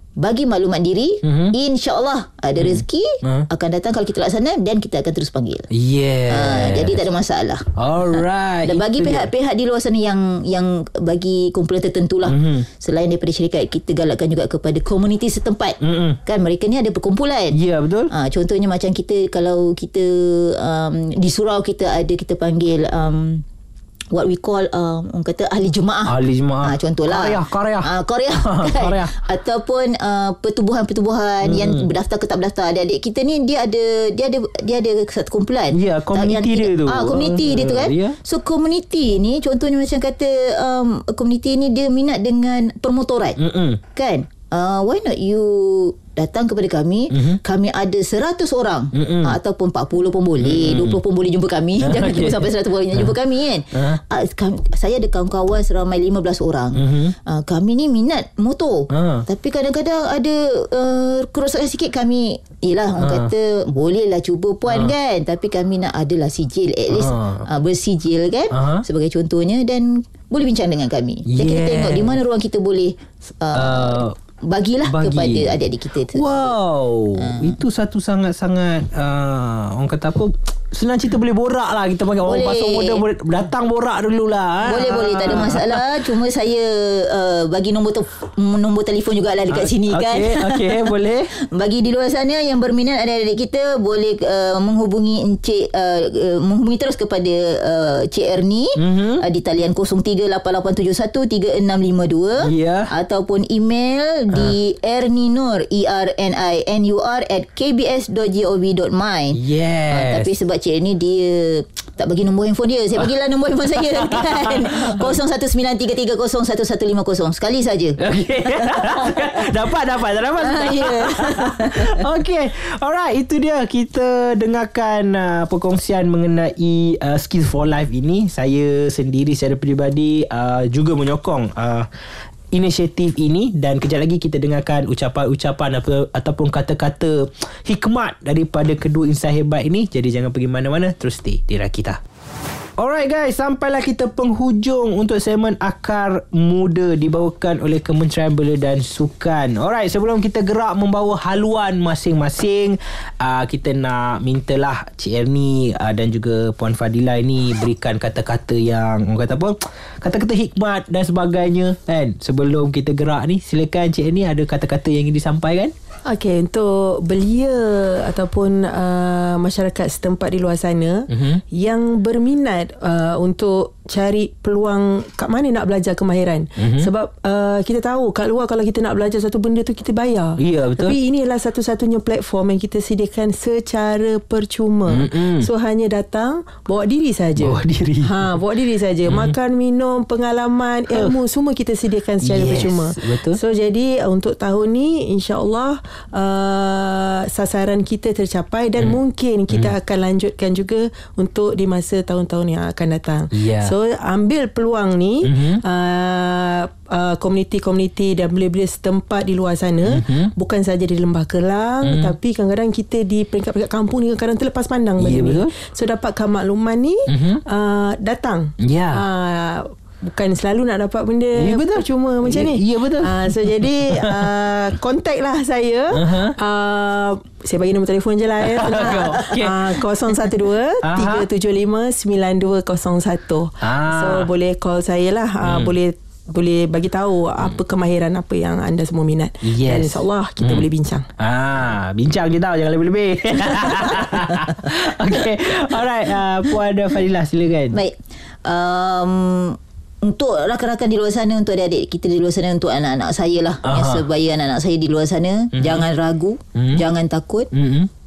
Bagi maklumat diri Mhm. insyaallah ada rezeki Ah. akan datang kalau kita laksana dan kita akan terus panggil Yeah. uh, jadi tak ada masalah Alright. dan bagi pihak-pihak di luar sana yang yang bagi kumpulan tertentu lah Mhm. selain daripada syarikat kita galakkan juga kepada komuniti setempat Mhm. kan mereka ni ada perkumpulan Ya, betul. Ha, contohnya macam kita kalau kita um, di surau kita ada kita panggil um, what we call um, orang kata ahli jemaah. Ahli jemaah. Ha, contohlah. Qaryah, qaryah. Ah, qaryah. kan? Qaryah. Ataupun uh, pertubuhan-pertubuhan hmm. yang berdaftar ke tak berdaftar. Adik-adik kita ni dia ada dia ada dia ada satu kumpulan. Ya, community Yang dia tu. Ah, community dia tu kan. Ya. So community ni contohnya macam kata um, community ni dia minat dengan permotoran. Mm-mm. Kan? Uh, why not you datang kepada kami Mhm. kami ada 100 orang Mm-mm. uh, ataupun 40 pun boleh 20 pun boleh jumpa kami jangan Okey. tunggu sampai 100 orang jumpa kami kan Ah. uh, kami, saya ada kawan-kawan seramai 15 orang Mhm. uh, kami ni minat motor Ah. tapi kadang-kadang ada uh, kerosakan sikit kami Yelah orang Ah. kata Boleh lah cuba puan kan Tapi kami nak adalah sijil At least uh, Ah. Bersijil kan Aha. Sebagai contohnya Dan boleh bincang dengan kami Dan kita tengok Di mana ruang kita boleh uh, Uh, Bagilah bagi. kepada adik-adik kita tu Wow, Ah. itu satu sangat-sangat uh, orang kata apa? Senang cerita boleh borak lah kita panggil orang Boleh. pasal muda boleh datang borak dululah. Boleh boleh tak ada masalah. Cuma saya uh, bagi nombor te- nombor telefon jugalah dekat sini kan. Okey, okey, boleh. Bagi di luar sana yang berminat adik-adik kita boleh uh, menghubungi Encik uh, uh, menghubungi terus kepada uh, Cik Erni Mhm. uh, di talian 0388713652 Ya. ataupun email di erninur e r n i n u r at kbs.gov.my. Yes. Ah, tapi sebab Cik Erni dia tak bagi nombor handphone dia. Saya bagilah nombor handphone saya kan. 0193301150 sekali saja. Okey. dapat dapat tak dapat. Ah, ya. Okey. Alright, itu dia kita dengarkan uh, perkongsian mengenai uh, skills for life ini. Saya sendiri secara peribadi uh, juga menyokong uh, inisiatif ini dan kejap lagi kita dengarkan ucapan-ucapan apa, ataupun kata-kata hikmat daripada kedua insan hebat ini. Jadi jangan pergi mana-mana, terus stay di Rakita. Alright guys, sampailah kita penghujung untuk segmen Akar Muda dibawakan oleh Kementerian Belia dan Sukan. Alright, sebelum kita gerak membawa haluan masing-masing, uh, kita nak mintalah Cik Erni uh, dan juga Puan Fadila ini berikan kata-kata yang kata apa? Kata-kata hikmat dan sebagainya kan. Sebelum kita gerak ni, silakan Cik Erni ada kata-kata yang ingin disampaikan. Okey, untuk belia ataupun uh, masyarakat setempat di luar sana Mhm. yang berminat uh, untuk cari peluang kat mana nak belajar kemahiran. Mhm. Sebab uh, kita tahu kat luar kalau kita nak belajar satu benda tu kita bayar. Ya, betul. Tapi inilah satu-satunya platform yang kita sediakan secara percuma. Mm-mm. So hanya datang bawa diri saja. Bawa diri. Ha, bawa diri saja. Makan, minum, pengalaman, ilmu semua kita sediakan secara Yes, percuma. betul. So jadi uh, untuk tahun ni insya-Allah uh, sasaran kita tercapai dan Hmm. mungkin kita akan lanjutkan juga untuk di masa tahun-tahun yang akan datang. Ya. So ambil peluang ni Mhm. uh, uh, komuniti-komuniti dan belia-belia setempat di luar sana Mhm. bukan saja di Lembah Kelang tapi kadang-kadang kita di peringkat-peringkat kampung ni kadang-kadang terlepas pandang benda Ya, ni. betul. So dapatkan makluman ni Mhm. uh, datang. Ya. Uh, bukan selalu nak dapat benda Ya, betul. percuma macam Ya, ni. ya, betul. Uh, so jadi uh, contact lah saya. Aha. Uh, saya bagi nombor telefon je lah ya. Uh, 012 Aha. 375 9201. Ah. So boleh call saya lah. Uh, Hmm. Boleh boleh bagi tahu apa kemahiran apa yang anda semua minat. Yes. Dan insyaAllah kita Hmm. boleh bincang. Ah, bincang je tau Jangan lebih-lebih Okay Alright uh, Puan Fadilah silakan Baik. Um, untuk rakan-rakan di luar sana untuk adik-adik kita di luar sana untuk anak-anak saya lah Aha. yang sebaya anak-anak saya di luar sana mm-hmm. jangan ragu Mhm. mm-hmm. jangan takut mm-hmm.